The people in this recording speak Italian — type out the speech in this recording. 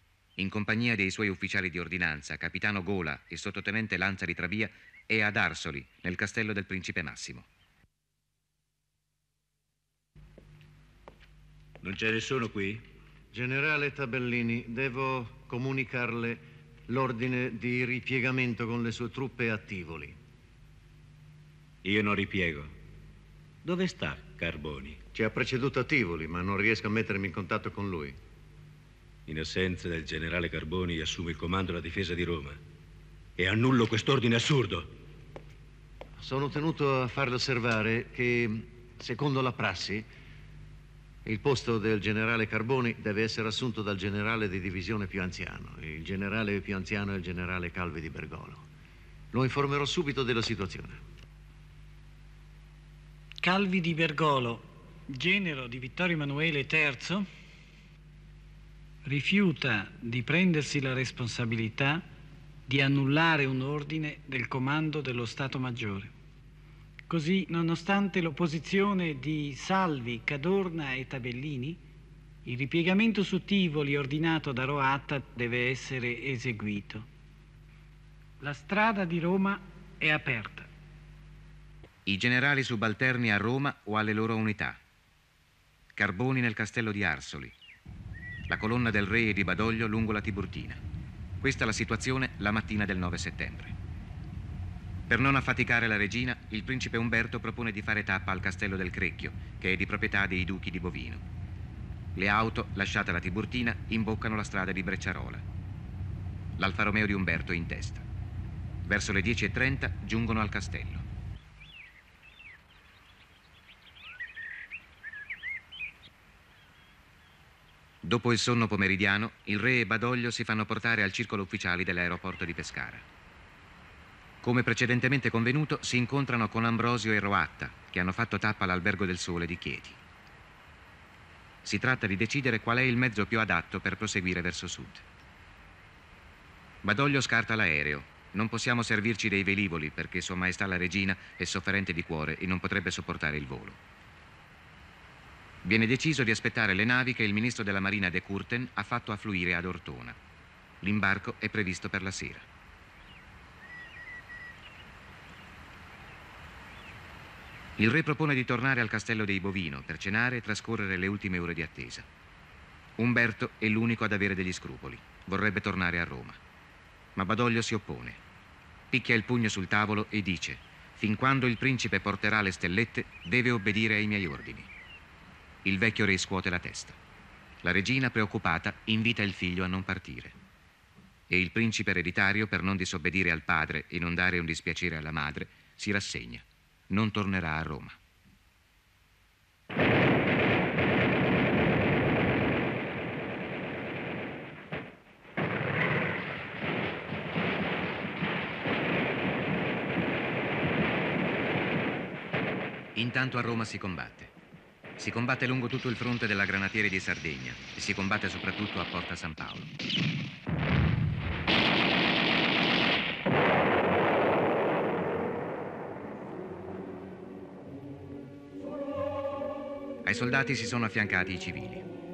In compagnia dei suoi ufficiali di ordinanza, capitano Gola e sottotenente Lanza di Travia, è ad Arsoli, nel castello del principe Massimo. Non c'è nessuno qui? Generale Tabellini, devo comunicarle l'ordine di ripiegamento con le sue truppe a Tivoli. Io non ripiego. Dove sta Carboni? Ci ha preceduto a Tivoli, ma non riesco a mettermi in contatto con lui. In assenza del generale Carboni assumo il comando della difesa di Roma e annullo quest'ordine assurdo. Sono tenuto a farle osservare che, secondo la prassi, il posto del generale Carboni deve essere assunto dal generale di divisione più anziano. Il generale più anziano è il generale Calvi di Bergolo. Lo informerò subito della situazione. Calvi di Bergolo, genero di Vittorio Emanuele III, rifiuta di prendersi la responsabilità di annullare un ordine del comando dello Stato Maggiore. Così, nonostante l'opposizione di Salvi, Cadorna e Tabellini, Il ripiegamento su Tivoli ordinato da Roatta deve essere eseguito. La strada di Roma è aperta. I generali subalterni a Roma o alle loro unità. Carboni nel castello di Arsoli. La colonna del re e di Badoglio lungo la Tiburtina. Questa è la situazione la mattina del 9 settembre. Per non affaticare la regina, il principe Umberto propone di fare tappa al castello del Crecchio, che è di proprietà dei duchi di Bovino. Le auto, lasciate la Tiburtina, imboccano la strada di Brecciarola. L'Alfa Romeo di Umberto in testa. Verso le 10.30 giungono al castello. Dopo il sonno pomeridiano, il re e Badoglio si fanno portare al circolo ufficiali dell'aeroporto di Pescara. Come precedentemente convenuto, si incontrano con Ambrosio e Roatta, che hanno fatto tappa all'albergo del sole di Chieti. Si tratta di decidere qual è il mezzo più adatto per proseguire verso sud. Badoglio scarta l'aereo. Non possiamo servirci dei velivoli perché Sua Maestà la Regina è sofferente di cuore e non potrebbe sopportare il volo. Viene deciso di aspettare le navi che il ministro della Marina De Curten ha fatto affluire ad Ortona. L'imbarco è previsto per la sera. Il re propone di tornare al castello dei Bovino per cenare e trascorrere le ultime ore di attesa. Umberto è l'unico ad avere degli scrupoli. Vorrebbe tornare a Roma. Ma Badoglio si oppone. Picchia il pugno sul tavolo e dice: Fin quando il principe porterà le stellette, deve obbedire ai miei ordini. Il vecchio re scuote la testa. La regina, preoccupata, invita il figlio a non partire. E il principe ereditario, per non disobbedire al padre e non dare un dispiacere alla madre, si rassegna. Non tornerà a Roma. Intanto a Roma si combatte. Si combatte lungo tutto il fronte della Granatieri di Sardegna e si combatte soprattutto a Porta San Paolo. Ai soldati si sono affiancati i civili.